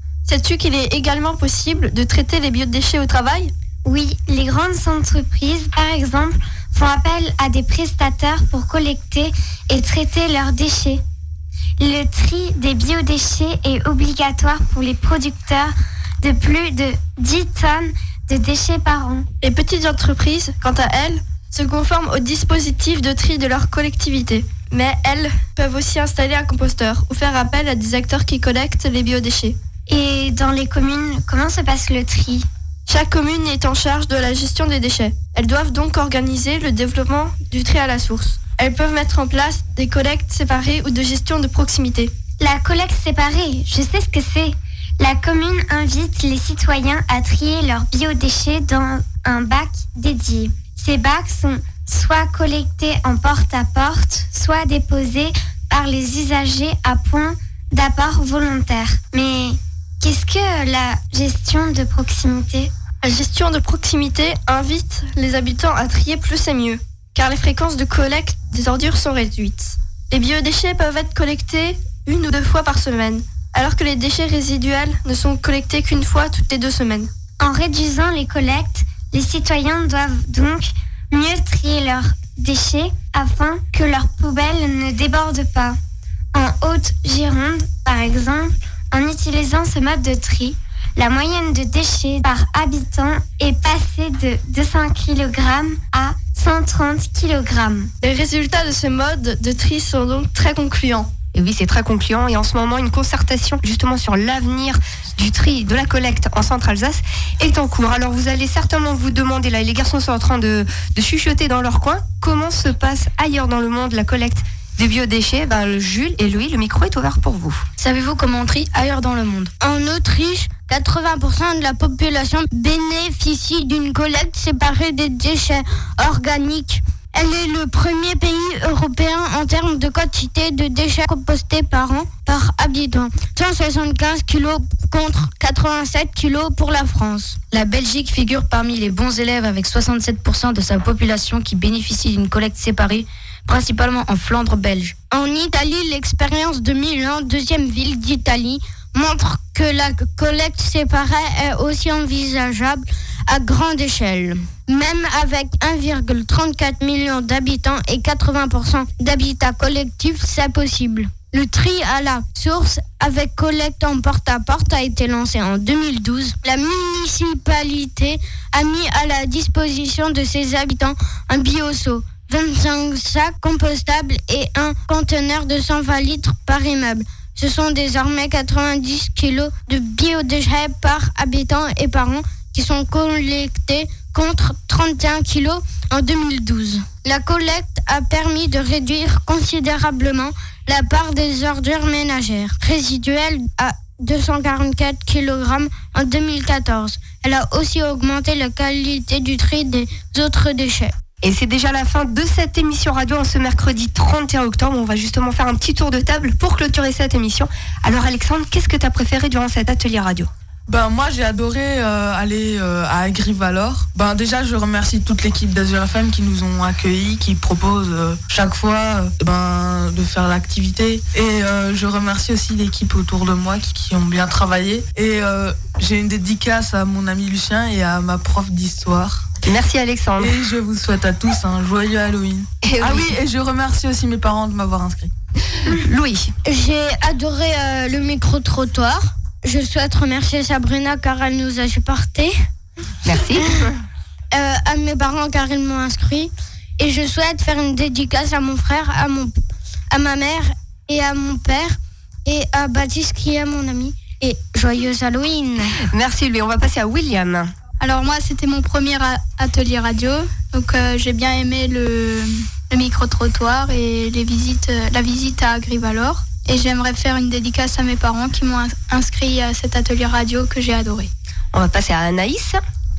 Sais-tu qu'il est également possible de traiter les biodéchets au travail? Oui, les grandes entreprises, par exemple, font appel à des prestataires pour collecter et traiter leurs déchets. Le tri des biodéchets est obligatoire pour les producteurs de plus de 10 tonnes de déchets par an. Les petites entreprises, quant à elles, se conforment au dispositif de tri de leur collectivité. Mais elles peuvent aussi installer un composteur ou faire appel à des acteurs qui collectent les biodéchets. Et dans les communes, comment se passe le tri? Chaque commune est en charge de la gestion des déchets. Elles doivent donc organiser le développement du tri à la source. Elles peuvent mettre en place des collectes séparées ou de gestion de proximité. La collecte séparée, je sais ce que c'est. La commune invite les citoyens à trier leurs biodéchets dans un bac dédié. Ces bacs sont soit collectés en porte-à-porte, soit déposés par les usagers à point d'apport volontaire. Mais qu'est-ce que la gestion de proximité? La gestion de proximité invite les habitants à trier plus et mieux, car les fréquences de collecte des ordures sont réduites. Les biodéchets peuvent être collectés une ou deux fois par semaine, alors que les déchets résiduels ne sont collectés qu'une fois toutes les deux semaines. En réduisant les collectes, les citoyens doivent donc mieux trier leurs déchets afin que leurs poubelles ne débordent pas. En Haute-Gironde, par exemple, en utilisant ce mode de tri, la moyenne de déchets par habitant est passée de 200 kg à 130 kg. Les résultats de ce mode de tri sont donc très concluants. Et oui, c'est très concluant. Et en ce moment, une concertation justement sur l'avenir du tri, de la collecte en Centre-Alsace est en cours. Alors vous allez certainement vous demander, là, les garçons sont en train de, de chuchoter dans leur coin, comment se passe ailleurs dans le monde la collecte des biodéchets ben, Jules et Louis, le micro est ouvert pour vous. Savez-vous comment on trie ailleurs dans le monde? En Autriche, 80% de la population bénéficie d'une collecte séparée des déchets organiques. Elle est le premier pays européen en termes de quantité de déchets compostés par an par habitant. 175 kilos contre 87 kilos pour la France. La Belgique figure parmi les bons élèves avec 67% de sa population qui bénéficie d'une collecte séparée, principalement en Flandre belge. En Italie, l'expérience de Milan, deuxième ville d'Italie, montre que la collecte séparée est aussi envisageable à grande échelle. Même avec 1,34 million d'habitants et 80% d'habitats collectifs, c'est possible. Le tri à la source avec collecte en porte-à-porte a été lancé en 2012. La municipalité a mis à la disposition de ses habitants un bioseau, 25 sacs compostables et un conteneur de 120 litres par immeuble. Ce sont désormais 90 kilos de biodéchets par habitant et par an qui sont collectés contre 31 kilos en 2012. La collecte a permis de réduire considérablement la part des ordures ménagères résiduelles à 244 kg en 2014. Elle a aussi augmenté la qualité du tri des autres déchets. Et c'est déjà la fin de cette émission radio en ce mercredi 31 octobre. On va justement faire un petit tour de table pour clôturer cette émission. Alors Alexandre, qu'est-ce que tu as préféré durant cet atelier radio? Ben moi j'ai adoré euh, aller euh, à Agrivalor. Ben déjà je remercie toute l'équipe d'Azur FM qui nous ont accueillis, qui propose euh, chaque fois ben de faire l'activité. Et je remercie aussi l'équipe autour de moi qui, qui, ont bien travaillé. Et j'ai une dédicace à mon ami Lucien et à ma prof d'histoire. Merci Alexandre. Et je vous souhaite à tous un joyeux Halloween. Et ah oui. oui, et je remercie aussi mes parents de m'avoir inscrit. Louis. J'ai adoré le micro-trottoir. Je souhaite remercier Sabrina car elle nous a supportés. Merci. Euh, à mes parents car ils m'ont inscrit. Et je souhaite faire une dédicace à mon frère, à, mon, à ma mère et à mon père et à Baptiste qui est mon ami. Et joyeux Halloween. Merci lui. On va passer à William. Alors moi c'était mon premier atelier radio. Donc euh, j'ai bien aimé le, le micro-trottoir et les visites, euh, la visite à Agrivalor. Et j'aimerais faire une dédicace à mes parents qui m'ont inscrit à cet atelier radio que j'ai adoré. On va passer à Anaïs.